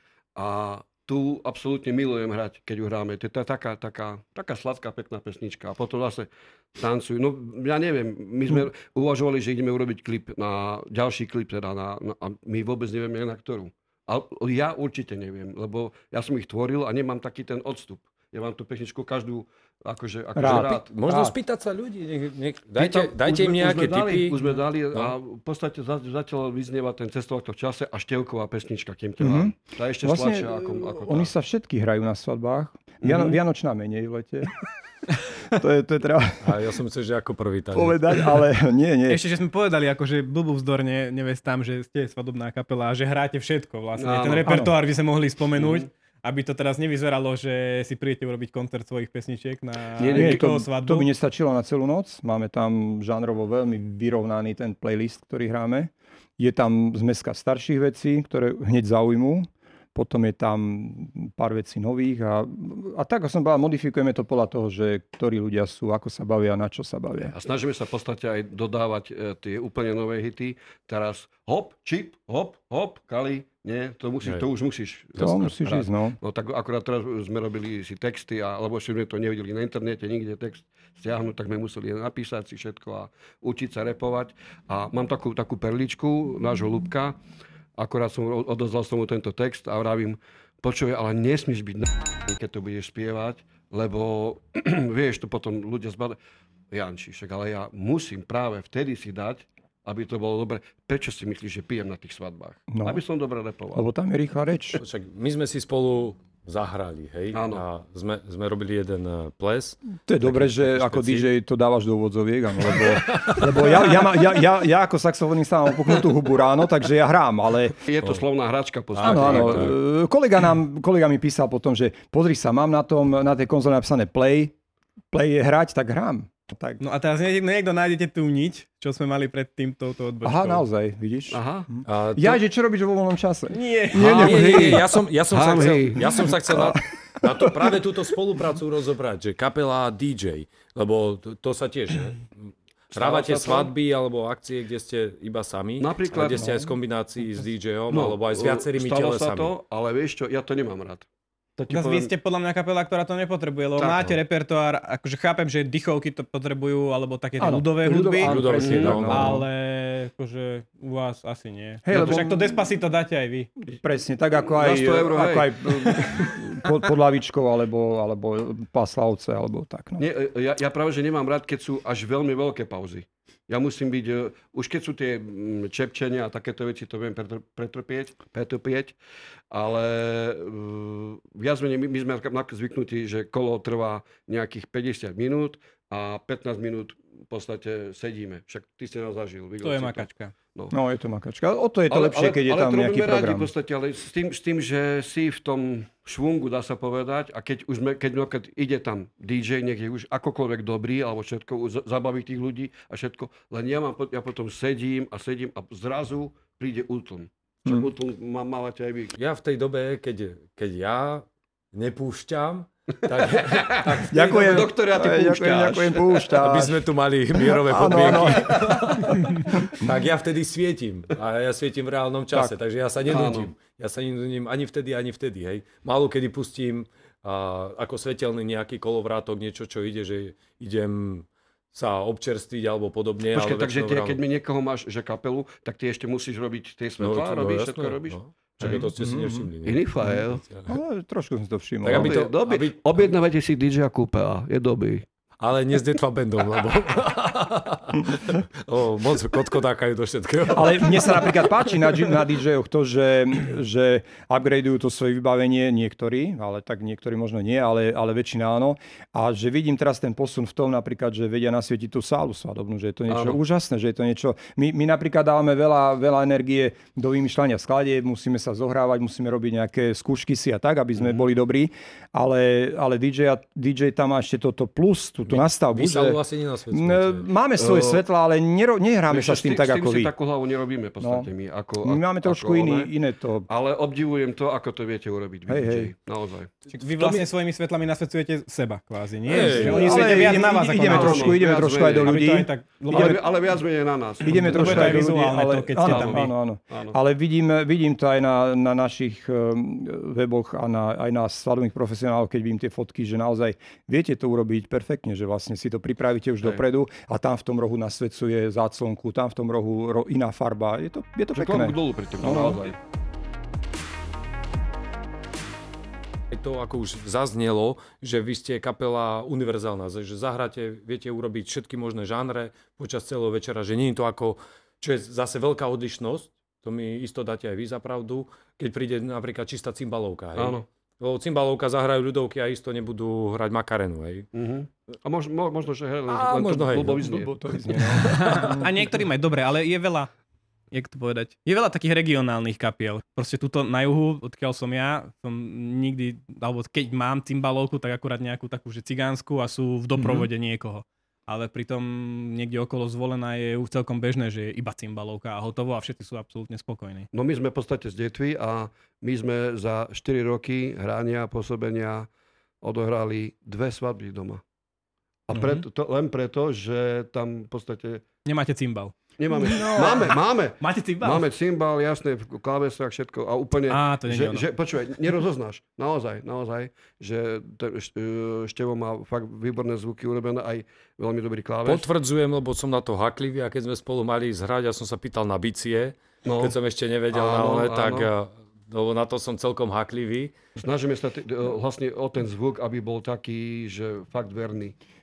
A tu absolútne milujem hrať, keď ju hráme. To je tá- taká, taká, taká sladká, pekná pesnička. A potom zase tancujú. No ja neviem, my sme uvažovali, že ideme urobiť klip na, ďalší klip teda na, na a my vôbec nevieme na ktorú. A ja určite neviem, lebo ja som ich tvoril a nemám taký ten odstup. Ja mám tú pesničku každú akože, akože Rád. rád. Možno Rád. spýtať sa ľudí. Nech, nech, dajte, Pýtam, dajte im nejaké už sme dali, tipy. Už sme dali No. a v podstate za, zatiaľ vyznieva ten cestovateľ v čase a števková pesnička, kým trvá. Mhm. Tá je ešte Vlastne sladšia ako, ako tá. oni sa všetky hrajú na svadbách. Viano, Mhm. Vianočná menej v lete. to, je, to je treba A ja som chcel, že ako prvý tanec. povedať, ale nie, nie. Ešte, že sme povedali akože blbú vzdorne nevestám, že ste svadobná kapela a že hráte všetko vlastne. Áno. Ten repertoár by sme mohli spomenúť, aby to teraz nevyzeralo, že si príjete urobiť koncert svojich pesničiek na Nie, Nie, to, svadbu. to by nestačilo na celú noc. Máme tam žánrovo veľmi vyrovnaný ten playlist, ktorý hráme. Je tam zmeska starších vecí, ktoré hneď zaujmú. Potom je tam pár vecí nových a, a tak, ako som povedal, modifikujeme to podľa toho, že ktorí ľudia sú, ako sa bavia, na čo sa bavia. A snažíme sa v podstate aj dodávať e, tie úplne nové hity. Teraz hop, čip, hop, hop, kali, nie, to, musíš, to už musíš. To musíš hrať. ísť, no. No tak akurát teraz sme robili si texty, a, lebo ešte sme to nevideli na internete, nikde text stiahnuť, tak sme museli napísať si všetko a učiť sa repovať. A mám takú, takú perličku nášho Lubka, akorát som odozdal som mu tento text a vravím, počuj, ale nesmieš byť na keď to budeš spievať, lebo vieš, to potom ľudia zbadajú. Janči, však ale ja musím práve vtedy si dať, aby to bolo dobre. Prečo si myslíš, že pijem na tých svadbách? No. Aby som dobre repoval. Lebo tam je rýchla reč. Však my sme si spolu zahrali, hej? Áno. A sme, sme robili jeden eh, ples. To je dobré, že taký ako. DJ to dávaš do úvodzoviek, áno, lebo, lebo ja, ja, má- ja, ja, ja ako saxofonista mám puknutú hubu ráno, takže ja hrám, ale Je to slovná hračka podstate. Áno, áno. tak, tak. E, Kolega, nám, kolega mi písal potom, že pozri sa, mám na tom, na tej konzole napísané play, play je hrať, tak hrám. Tak. No a teraz niekto, nájdete tú niť, čo sme mali pred tým touto odbočkou. Aha, naozaj, vidíš? Aha. A to... Ja, že čo robíš vo voľnom čase? Nie. Nie, nie, nie, nie, ja som, ja som, sa, Ham, chcel, ja som sa chcel na, na tú, práve túto spoluprácu rozobrať, že kapela DJ, lebo to, to sa tiež... Hrávate sa to? svadby alebo akcie, kde ste iba sami, Napríklad, kde ste no. aj s kombinácií s DJom, alebo aj s viacerými stalo sa telesami. to, ale vieš čo, ja to nemám rád. To ti Zas vy poviem- ste podľa mňa kapela, ktorá to nepotrebuje, lebo Tak, máte no. repertoár, akože chápem, že dychovky to potrebujú, alebo také Áno, ľudové hudby, áno, Ľudové, presne no, tak, no. ale akože u vás asi nie. Hej, no, lebo- Však to Despacito dáte aj vy. Presne, tak ako aj, Za 100 eur, ako hej. aj pod, pod lavičkou, alebo, alebo paslavce, alebo tak. No. Nie, ja, ja práve, že nemám rád, keď sú až veľmi veľké pauzy. Ja musím byť, e, už keď sú tie čepčenia a takéto veci, to viem pretr- pretrpieť, pretrpieť, ale uh, viac menej my, sme zvyknutí, že kolo trvá nejakých 50 minút a 15 minút v podstate sedíme. Však ty si nás zažil. To je makačka. No, je to makačka. O to je to lepšie, keď je ale tam to nejaký program. v podstate, ale s tým, s tým, že si v tom švungu, dá sa povedať, a keď už sme, keď napríklad ide tam DJ, nech je už akokoľvek dobrý, alebo všetko, zabaví tých ľudí a všetko, len ja, mám, ja potom sedím a sedím a zrazu príde útlm. Čo Hmm. útlm má, mávate aj vy. Ja v tej dobe, keď, keď ja nepúšťam, tak, tak Ďakujem. dobe, Doktor, ja ty ďakujem, ďakujem, púšťaš. aby sme tu mali mierové podmienky, tak ja vtedy svietim. A ja svietim v reálnom čase, Tak. takže ja sa nenudím. Ja sa nenudím ani vtedy, ani vtedy. Hej. Málo kedy pustím a, ako svetelný nejaký kolovrátok, niečo, čo ide, že idem sa občerstviť alebo podobne. Počkaj, ale takže ráno- keď mi niekoho máš, že kapelu, tak ty ešte musíš robiť tie svetlá, to- robíš, jasné, všetko robíš? No. Čakaj, to ste si nevšimli. nie? Iný file. Ale trošku som si to všimol. Tak to- aby- Objednávajte si DJ Kúpela, je dobrý. Ale nie s Detva Bandom, lebo... o, moc kotkotákajú do všetkého. Ale mne sa napríklad páči na, na DJ-och to, že, že upgradeujú to svoje vybavenie niektorí, ale tak niektorí možno nie, ale, ale väčšina áno. A že vidím teraz ten posun v tom napríklad, že vedia nasvietiť tú sálu svadobnú, že je to niečo Áno. úžasné, že je to niečo... My, my napríklad dávame veľa, veľa energie do vymýšľania skladieb, musíme sa zohrávať, musíme robiť nejaké skúšky si a tak, aby sme boli dobrí, ale, ale DJ, a- DJ tam má ešte toto plus, túto nastavbu. Vy že- sa asi N- nenasvedcujete. Máme svoje O, svetla, ale nero, nehráme sa s tým tak ako si vy. takú hlavu nerobíme v podstate my. Ako, My máme trošku ako iný, one. iné to. Ale obdivujem to, ako to viete urobiť. Hej, hej. Naozaj. Vy vlastne svojimi svetlami nasvedcujete seba kvázi, nie? Hej, Že oni viac ideme- na vás ideme trošku, ideme trošku aj do ľudí. Ale, viac menej na nás. Ideme trošku aj do ľudí, vizuálne ale. Ale vidím, vidím to aj na, na našich um, weboch a na, aj na svadobných profesionálov, keď vidím tie fotky, že naozaj viete to urobiť perfektne, že vlastne si to pripravíte už Hej. dopredu a tam v tom rohu nasvedcuje záclonku, tam v tom rohu ro, iná farba. Je to, je to Že pekné. dolu pri tom, No, no. naozaj. To ako už zaznelo, že vy ste kapela univerzálna, že zahráte, viete urobiť všetky možné žánre počas celého večera, že nie je to ako, čo je zase veľká odlišnosť, to mi isto dáte aj vy za pravdu, keď príde napríklad čistá cymbalovka, hej? Áno. Lebo cymbalovka zahrajú ľudovky a isto nebudú hrať makarenu, hej. Uh-huh. A mož, mo, možno, že hej, len, A len možno to hej, blbo no, vyznie. Blbo to vyznie, no. A niektorým aj dobre, ale je veľa, jak to povedať, je veľa takých regionálnych kapiel. Proste tuto na juhu, odkiaľ som ja, som nikdy, alebo keď mám cymbalovku, tak akurát nejakú takú, že cigánsku a sú v doprovode Mhm. niekoho. Ale pritom niekde okolo zvolená je už celkom bežné, že je iba cymbalovka a hotovo a všetci sú absolútne spokojní. No my sme v podstate z detvy a my sme za 4 roky hrania a pôsobenia odohrali dve svadby doma. A Mhm. preto, to, len preto, že tam v podstate Nemáte cymbal. Nemáme, máme, máme, Máte cymbal? máme cymbal, jasné, v klávesách, všetko a úplne, Á, to nie je že, ono. že, počúvaj, nerozoznáš, naozaj, naozaj, že ten Š- e, Števo má fakt výborné zvuky urobené, aj veľmi dobrý kláves. Potvrdzujem, lebo som na to haklivý a keď sme spolu mali zhrať, ja som sa pýtal na bicie, no, keď som ešte nevedel na Áno, one, áno. tak eh, lebo na to som celkom haklivý. snažíme sa t- e, vlastne o ten zvuk, aby bol taký, že fakt verný.